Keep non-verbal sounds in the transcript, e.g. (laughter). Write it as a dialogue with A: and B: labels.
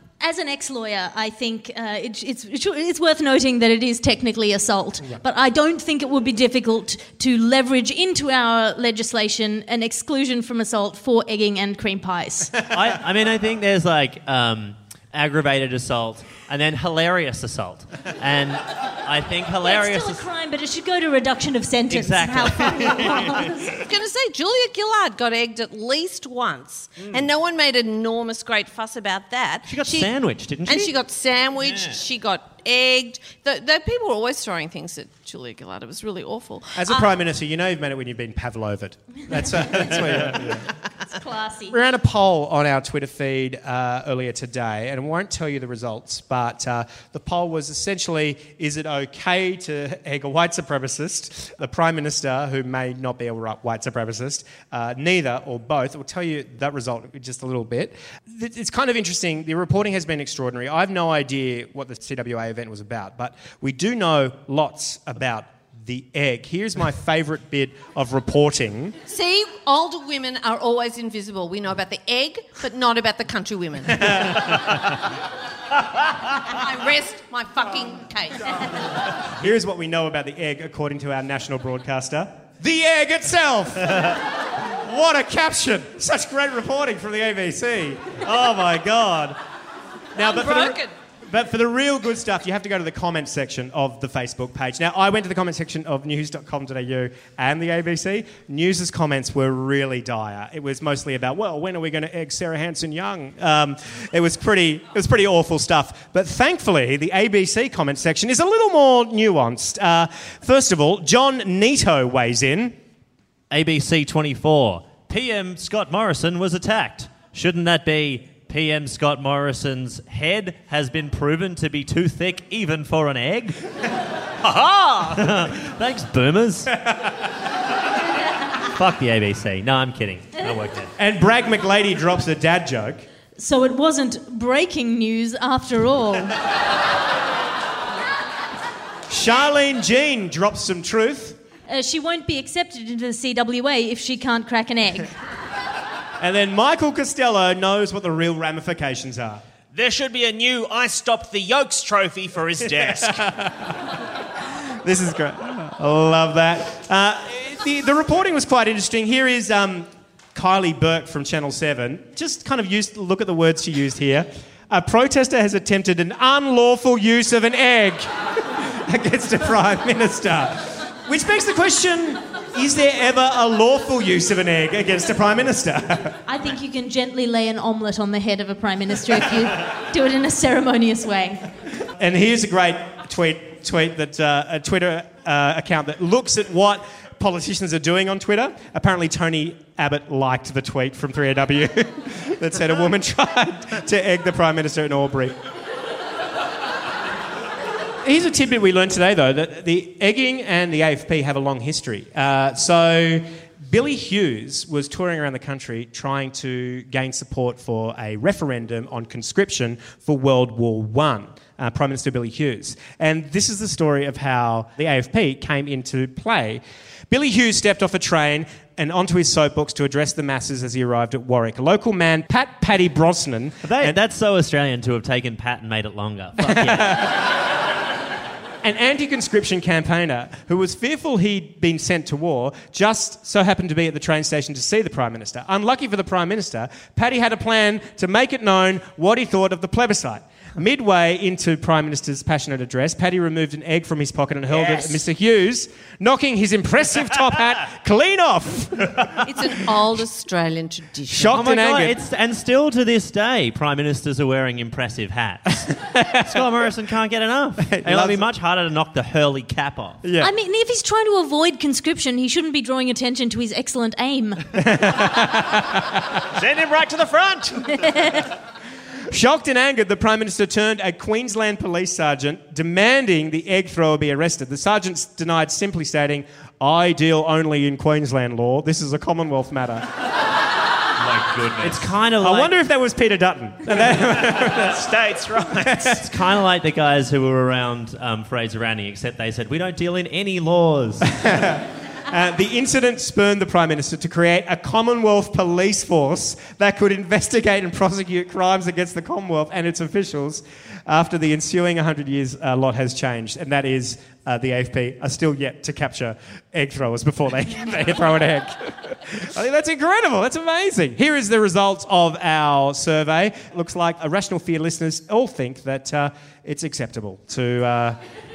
A: as an ex-lawyer, I think uh, it, it's, it's worth noting that it is technically assault, but I don't think it would be difficult to leverage into our legislation an exclusion from assault for egging and cream pies. (laughs)
B: I, I mean, I think there's like um, aggravated assault and then hilarious assault. And I think
A: Well,
B: hilarious
A: it's still a crime, but it should go to reduction of sentence.
B: Exactly.
A: How funny was.
C: I was going to say, Julia Gillard got egged at least once, and no one made an enormous great fuss about that.
B: She got sandwiched, didn't she?
C: And
B: she?
C: she got sandwiched. She got egged. The, the people were always throwing things at Julia Gillard. It was really awful.
D: As a
C: Uh,
D: prime minister, you know you've made it when you've been Pavlovid. That's, uh, that's where you're.
A: It's classy.
D: We ran a poll on our Twitter feed uh, earlier today, and I won't tell you the results, but uh, the poll was essentially is it okay to egg a white supremacist, the Prime Minister, who may not be a white supremacist, uh, neither or both? We'll tell you that result just a little bit. It's kind of interesting. The reporting has been extraordinary. I have no idea what the CWA event was about, but we do know lots about the egg. Here's my favourite bit of reporting.
C: See, older women are always invisible. We know about the egg, but not about the country women. (laughs) I rest my fucking case.
D: Here's what we know about the egg, according to our national broadcaster the egg itself! (laughs) what a caption! Such great reporting from the ABC. Oh my God. Now, but for, the,
C: Unbroken.
D: But for the real good stuff, you have to go to the comments section of the Facebook page. Now, I went to the comment section of news.com.au and the ABC. News's comments were really dire. It was mostly about, well, when are we going to egg Sarah Hanson Young? Um, it was pretty, it was pretty awful stuff. But thankfully, the ABC comment section is a little more nuanced. Uh, first of all, John Nito weighs in.
B: ABC 24. PM Scott Morrison was attacked. Shouldn't that be PM Scott Morrison's head has been proven to be too thick even for an egg? ha ha! (laughs) Thanks, boomers. (laughs) Fuck the ABC. No, I'm kidding. I worked it.
D: And Bragg McLady drops a dad joke.
A: So it wasn't breaking news after all.
D: Charlene Jean drops some truth.
A: Uh, she won't be accepted into the CWA if she can't crack an egg.
D: And then Michael Costello knows what the real ramifications are.
E: There should be a new I stopped the Yolks trophy for his desk. (laughs)
D: This is great. I love that. Uh, the, the reporting was quite interesting. Here is um, Kylie Burke from Channel 7. Just kind of used, look at the words she used here. A protester has attempted an unlawful use of an egg (laughs) against a Prime Minister. Which begs the question is there ever a lawful use of an egg against a Prime Minister? (laughs)
A: I think you can gently lay an omelette on the head of a prime minister if you do it in a ceremonious way.
D: And here's a great tweet, tweet that uh, a Twitter uh, account that looks at what politicians are doing on Twitter. Apparently, Tony Abbott liked the tweet from 3AW (laughs) that said a woman (laughs) tried to egg the Prime Minister in Albury. Here's a tidbit we learned today, though, that the egging and the AFP have a long history. Uh, so, Billy Hughes was touring around the country trying to gain support for a referendum on conscription for World War One. Uh, Prime Minister Billy Hughes. And this is the story of how the AFP came into play. Billy Hughes stepped off a train and onto his soapbox to address the masses as he arrived at Warwick. A local man, Pat Paddy Brosnan,
B: They, that's so Australian to have taken Pat and made it longer. (laughs)
D: An anti conscription campaigner who was fearful he'd been sent to war just so happened to be at the train station to see the Prime Minister. Unlucky for the Prime Minister, Paddy had a plan to make it known what he thought of the plebiscite. Midway into Prime Minister's passionate address, Paddy removed an egg from his pocket and hurled
E: Yes.
D: it at Mr. Hughes, knocking his impressive top hat (laughs) clean off.
C: It's an old Australian tradition.
D: Shocked
B: Oh my
D: and
B: God,
D: angered.
B: and still to this day, prime ministers are wearing impressive hats. (laughs) Scott Morrison can't get enough. (laughs) It'll be much harder to knock the Hurley cap off.
D: Yeah.
A: I mean, if he's trying to avoid conscription, he shouldn't be drawing attention to his excellent aim.
E: Send him right to the front.
D: Shocked and angered, the Prime Minister turned a Queensland police sergeant demanding the egg thrower be arrested. The sergeant denied, simply stating, I deal only in Queensland law. This is a Commonwealth matter.
E: My goodness.
B: It's kind of
D: I
B: like
D: wonder if that was Peter Dutton. (laughs)
E: States, right?
B: it's kind of like the guys who were around um, Fraser Anning, except they said we don't deal in any laws. (laughs)
D: Uh, the incident spurned the Prime Minister to create a Commonwealth police force that could investigate and prosecute crimes against the Commonwealth and its officials after the ensuing 100 years uh, lot has changed, and that is uh, the AFP are still yet to capture egg throwers before they, (laughs) they throw an egg. I think that's incredible. That's amazing. Here is the results of our survey. Looks like a rational fear listeners all think that uh, it's acceptable to.